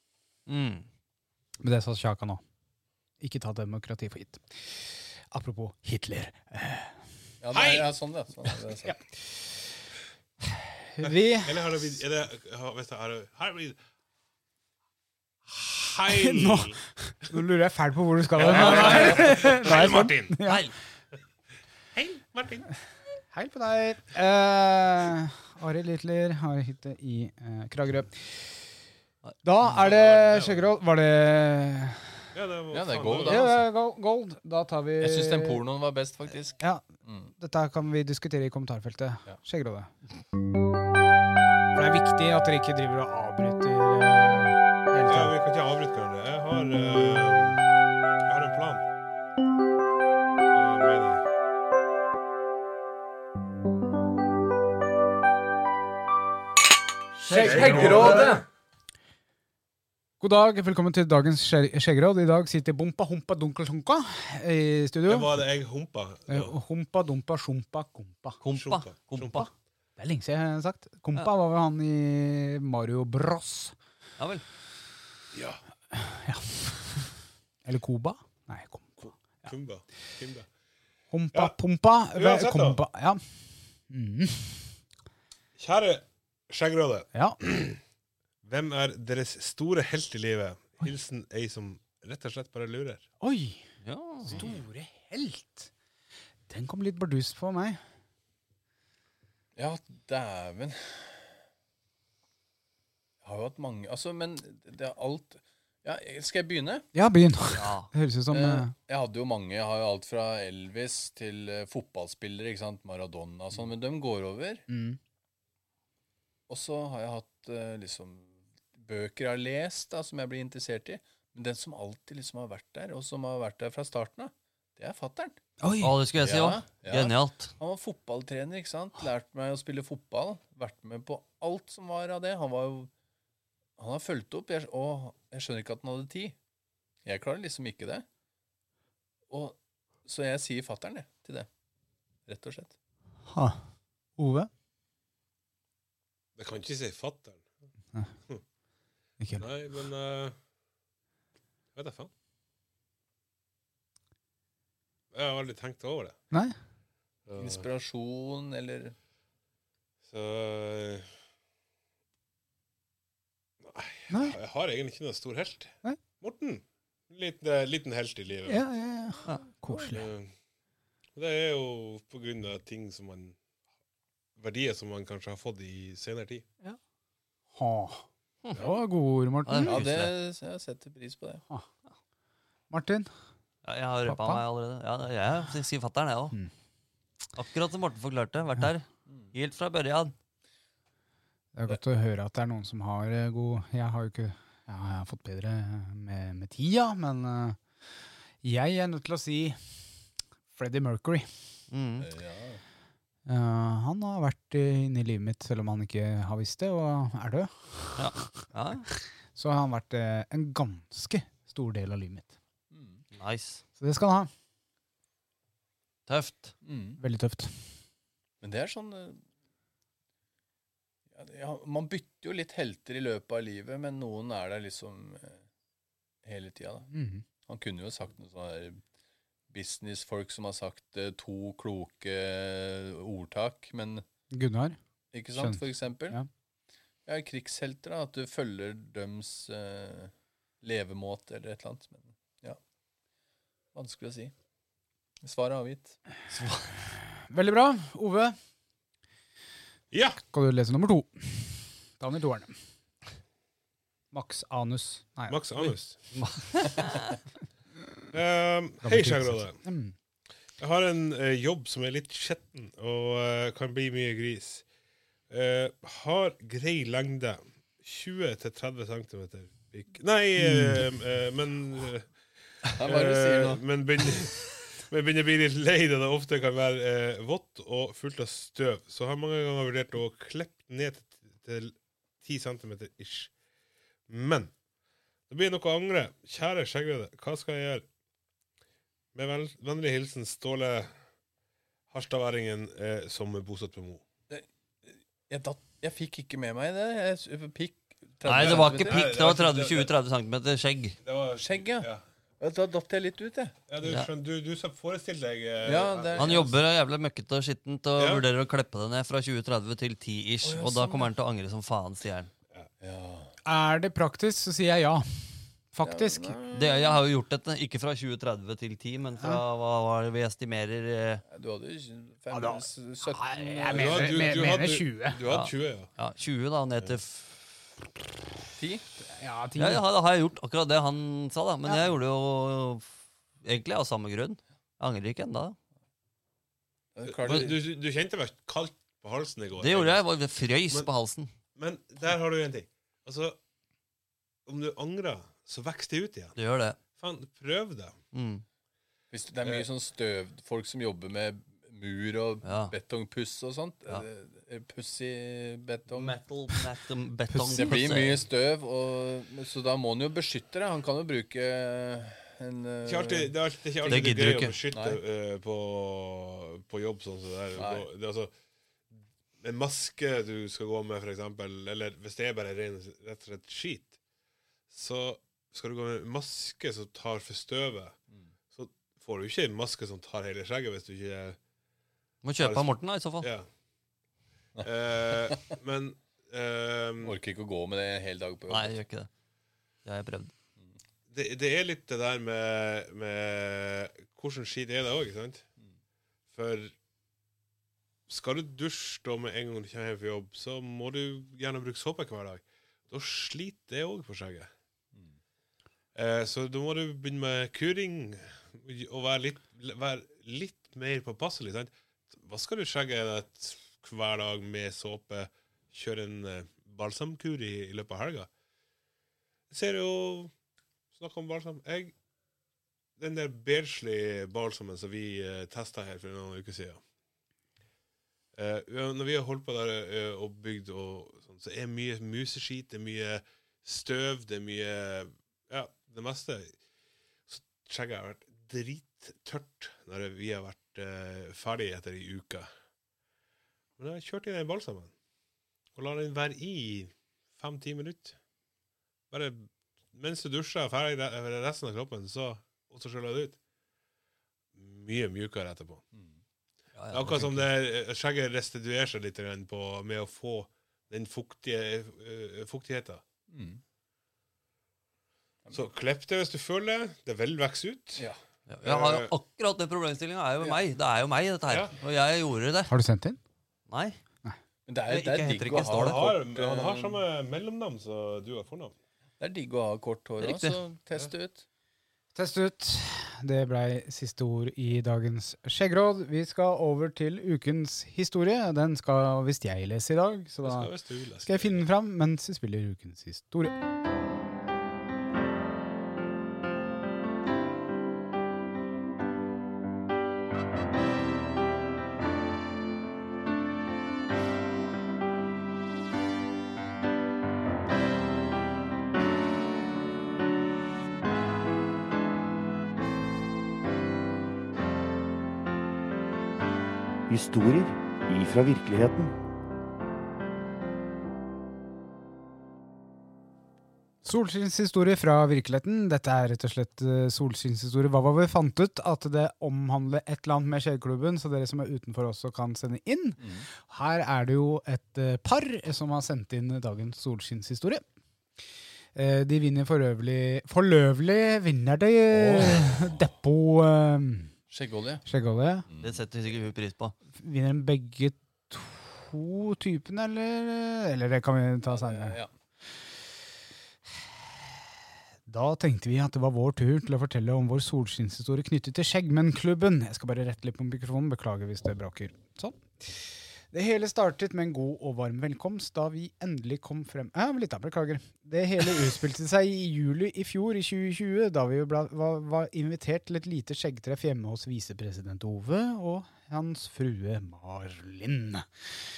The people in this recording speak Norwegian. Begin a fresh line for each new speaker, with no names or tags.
Mm.
Men det sa Sjaka nå. Ikke ta demokrati for gitt. Apropos Hitler.
ja det er, ja, sånn, ja. Sånn, er det sagt.
Vi
Eller har det blitt er det- har- vet du, har det- Har det blitt
Nå.
Hei!
Nå lurer jeg fælt på hvor du skal. Nei,
Hei, Martin!
Nei.
sånn.
Hei, Martin!
Hei på deg. Uh, Arild Hitler har hytte i eh, Kragerø. Da er det Sjøgroll. Var det
Ja, det, var,
Ja, det er
faen,
god,
var-
da.
Ja, det er go- gold. Da tar vi
Jeg syns den pornoen var best, faktisk.
Ja,
Mm.
Dette kan vi diskutere i kommentarfeltet.
Ja.
Skjeggerådet. For det er viktig at dere ikke driver og avbryter. eh, hele
Ja,
tiden.
vi kan ikke avbryte hverandre. Jeg har, eh, jeg har en plan. Eh, med deg.
God dag, velkommen til dagens skje- skjeggeråd. I dag sitter Bompa Humpa Dunkel Sjunka i studio.
Det var det jeg humpa.
Eh, Humpa Dumpa Sjumpa Kumpa.
Kompa.
Sjumpa.
Kompa.
Det er lenge siden jeg har sagt. Kompa var vel han i Mario Bros.
Ja vel.
Eller Koba? Nei, Kompa.
Kumba. Kimba.
Humpa
Ja.
Pumpa.
Uansett da.
Kompa. Ja. Mhm.
Kjære Skjeggeråde,
ja.
hvem er deres store helt i livet? Hilsen ei som rett og slett bare lurer.
Oi!
Ja.
Store helt. Den kom litt bardust på meg.
Ja, dæven. Jeg har jo hatt mange Altså, men det er alt ja, Skal jeg begynne?
Ja, begynn.
ja.
Det høres ut som
Eh,
eh,
jeg hadde jo mange. Jeg har jo alt fra Elvis til eh, fotballspillere, ikke sant? Maradona og sånn. Men de går over.
mm.
Og så har jeg hatt eh, liksom bøker jeg har lest, da, som jeg blir interessert i. Men den som alltid liksom har vært der, og som har vært der fra starten av, det er fattern.
Oi!
Å, det skulle jeg si òg. Genialt.
Han var fotballtrener, ikke sant? Lært meg å spille fotball. Vært med på alt som var av det. Han var jo Han har fulgt opp. Jeg, og jeg skjønner ikke at han hadde tid. Jeg klarer liksom ikke det. Og, så jeg sier fatter'n, jeg, til det. Rett og slett.
Ha. Ove?
Jeg kan ikke si fatter'n.
Ikke heller.
Nei, men eh, Vet jeg faen. Jeg har aldri tenkt over det. Eh,
Nei?
Så,
Inspirasjon eller
så eh,
Nei?
Jeg har egentlig ikke noen stor helt.
Nei.
Morten. Liten, eh, liten helt i livet.
Ja, ja, ja. Koselig.
Eh, og Det er jo på grunn av ting som man Verdier som man kanskje har fått i senere tid.
Ha. Det var gode ord, Morten.
Ja,
Koselig.
det, jeg setter pris på det.
Martin?
Ja, jeg har røpa
Pappa?
meg allerede. Ja, det er jeg jeg sier fatter'n, jeg òg. Akkurat som Morten forklarte. Vært der helt fra børjan.
Det er godt å høre at det er noen som har eh, god Jeg har jo ikke ja, jeg har fått bedre eh, med, med tida, men eh, jeg er nødt til å si Freddie Mercury.
Mm.
Ja.
Eh, han har vært eh, inne i livet mitt selv om han ikke har visst det, og er død.
Ja,
Så har han vært eh, en ganske stor del av livet mitt.
Mm.
nice.
Så det skal han ha.
Tøft.
Mm.
Veldig tøft.
Men det er sånn eh, ja, det- ja, Man bytter jo litt helter i løpet av livet, men noen er der liksom eh, hele tida, da.
Mhm.
Han kunne jo sagt noe sånn her businessfolk som har sagt eh, to kloke eh, ordtak, men
Gunnar?
ikke
Skjønt.
sant, for eksempel.
Ja.
Ja, krigshelter, da, at du følger døms eh, levemåte eller et eller annet. Men ja, vanskelig å si. Svaret er avgitt.
Veldig bra. Ove,
Ja!
skal du lese nummer to? Daniel Toerne. Max Anus. Nei,
Max Anus. um, hei, Skjægråde.
Mm.
Jeg har en eh, jobb som er litt skjetten og eh, kan bli mye gris. Eh, har grei lengde. 20-30 cm. Nei, eh, eh, men eh,
Ja, hva er det du sier nå?
Eh, Men begynner, men begynner å bli litt lei da det ofte kan være eh, vått og fullt av støv. Så har jeg mange ganger vurdert å klippe ned til 10 cm ish. Men det blir noe å angre. Kjære skjeggrøde, hva skal jeg gjøre? Med vel, vennlig hilsen Ståle Harstadværingen eh, som er bosatt på Mo.
Jeg, datt, jeg fikk ikke med meg det. Jeg, s- pikk, 30
Nei, det var
centimeter.
ikke pikk. Det var 30 20-30 cm skjegg.
Det var
Skjegg, ja.
Ja.
Ja, Da datt jeg litt ut, jeg.
Ja, du,
Ja.
skjønner, du, du skal forestille deg eh,
Ja, det-
Han jobber og er jævlig møkkete og skittent og
Ja.
vurderer å kleppe det ned fra 20-30 til 10 ish.
Å, ja,
Og da
sånn,
kommer han til å angre som faen, sier han.
Er det praktisk, så sier jeg ja. Faktisk.
Det, jeg har jo gjort dette, ikke fra 20-30 til 10, men fra hva var det vi estimerer eh,
Du hadde jo
Ja, da-
5, 17
jeg
Du har-
mener,
du-
me-
du
mener
hadde-
20.
Du hadde 20, ja.
ja, 20 da, ned til f-
10.
Ja, ting.
Ja, ja, da har jeg gjort akkurat det han sa, da. Men jeg gjorde det jo egentlig av samme grunn. Jeg angrer ikke ennå.
Men
Klarer
du,
du
du, du kjente det var kaldt på halsen i går.
Det gjorde jeg. var- Det frøys
Men-
på halsen.
Men der har du en ting. Altså, om du angrer, så vokser det ut igjen.
Du gjør det.
Faen, prøv det.
Mm.
Hvis det
Eh.
det er mye sånn støv Folk som jobber med mur og
Ja.
betongpuss og sånt.
Ja.
eh, Pussy-betong.
Metal, metal, betong,
Det blir mye støv, og, så da må han jo beskytte det. Han kan jo bruke en eh,
Ikke alltid, det er alltid,
Det
ikke alltid
gidder
gøy
du ikke.
å beskytte eh, på, på jobb sånn som det der.
Nei.
Gå- Det, er altså, en maske du skal gå med, for eksempel, eller hvis det er bare ren, rett og slett skit, så skal du gå med en maske som tar for støvet, så får du ikke en maske som tar hele skjegget hvis du ikke er
Må kjøpe av Morten, da, i så fall.
Ja. Eh, men ehm,
Orker ikke å gå med det en hel dag på
Nei,
jobb.
jeg gjør ikke det. Det har jeg prøvd.
det, det er litt det der med, med Hvordan skit er det òg, ikke sant? For skal du dusje da med en gang du kommer hjem fra jobb, så må du gjerne bruke såpe hver dag. Da sliter det òg på skjegget. Eh, så da må du begynne med kuring og være litt, være litt mer påpasselig. Sant? Vasker du skjegget ditt hver dag med såpe kjøre en eh, balsamkur i, i løpet av helga. Ser jo Snakk om balsam. Jeg, den der beige balsamen som vi uh, testa her for noen uker siden Eh, vi har- Når vi har holdt på der eh, og bygd, og sånn, så er mye museskit, det er mye støv, det er mye Ja, det meste. Så skjegget har vært drittørt når vi har vært eh, ferdig etter ei uke. Men jeg kjørte inn den balsamen og la den være i fem-ti minutter. Bare mens du dusjer ferdig re- eller resten av kroppen, så, og så skyller du ut. Mye mjukere etterpå.
Ja, ja,
Det er Akkurat som det er- skjegget restituerer seg litt grann på med å få den fuktige eh, fuktigheten.
Mm.
Så klipp det hvis du føler det. Det vil vokse ut.
Ja.
Ja, Jeg har jo akkurat den problemstillinga. er jo meg. Det er jo meg, dette her. Og jeg gjorde det.
Har du sendt inn?
Nei.
Men det er,
Ikke
det er
heter
digg
ikke
å ha
Ståle.
Han har,
kort,
han har sånn-
eh,
samme mellomnavn som du har fornavn.
Det er digg å ha kort hår òg,
Riktig.
så test det ut.
Test ut. Det blei siste ord i dagens skjeggråd. Vi skal over til ukens historie. Den skal visst jeg lese i dag, så
Det
da
skal være støvløst.
skal jeg finne den fram mens vi spiller ukens historie.
Historier ifra virkeligheten.
Solskinnshistorie fra virkeligheten. Dette er rett og slett eh, solskinnshistorie. Hva var vi fant ut? At det omhandler et eller annet med Skjeggklubben, så dere som er utenfor også kan sende inn. Her er det jo et eh, par som har sendt inn dagens solskinnshistorie. Eh, De vinner forøvelig Forløvelig vinner de eh, Depot eh,
Skjeggolje.
skjeggolje.
Det setter sikkert hun pris på.
Vinner de begge to typene, eller? Eller det kan vi ta senere.
Ja.
Da tenkte vi at det var vår tur til å fortelle om vår solskinnshistorie knyttet til Skjeggmennklubben. Jeg skal bare rette litt på mikrofonen. Beklager hvis det braker. Sånn. Det hele startet med en god og varm velkomst da vi endelig kom frem Ja, litt av, beklager. Det hele utspilte seg i juli i fjor, i 2020, da vi jo bla, var, var invitert til et lite skjeggtreff hjemme hos visepresident Ove og hans frue Marlin.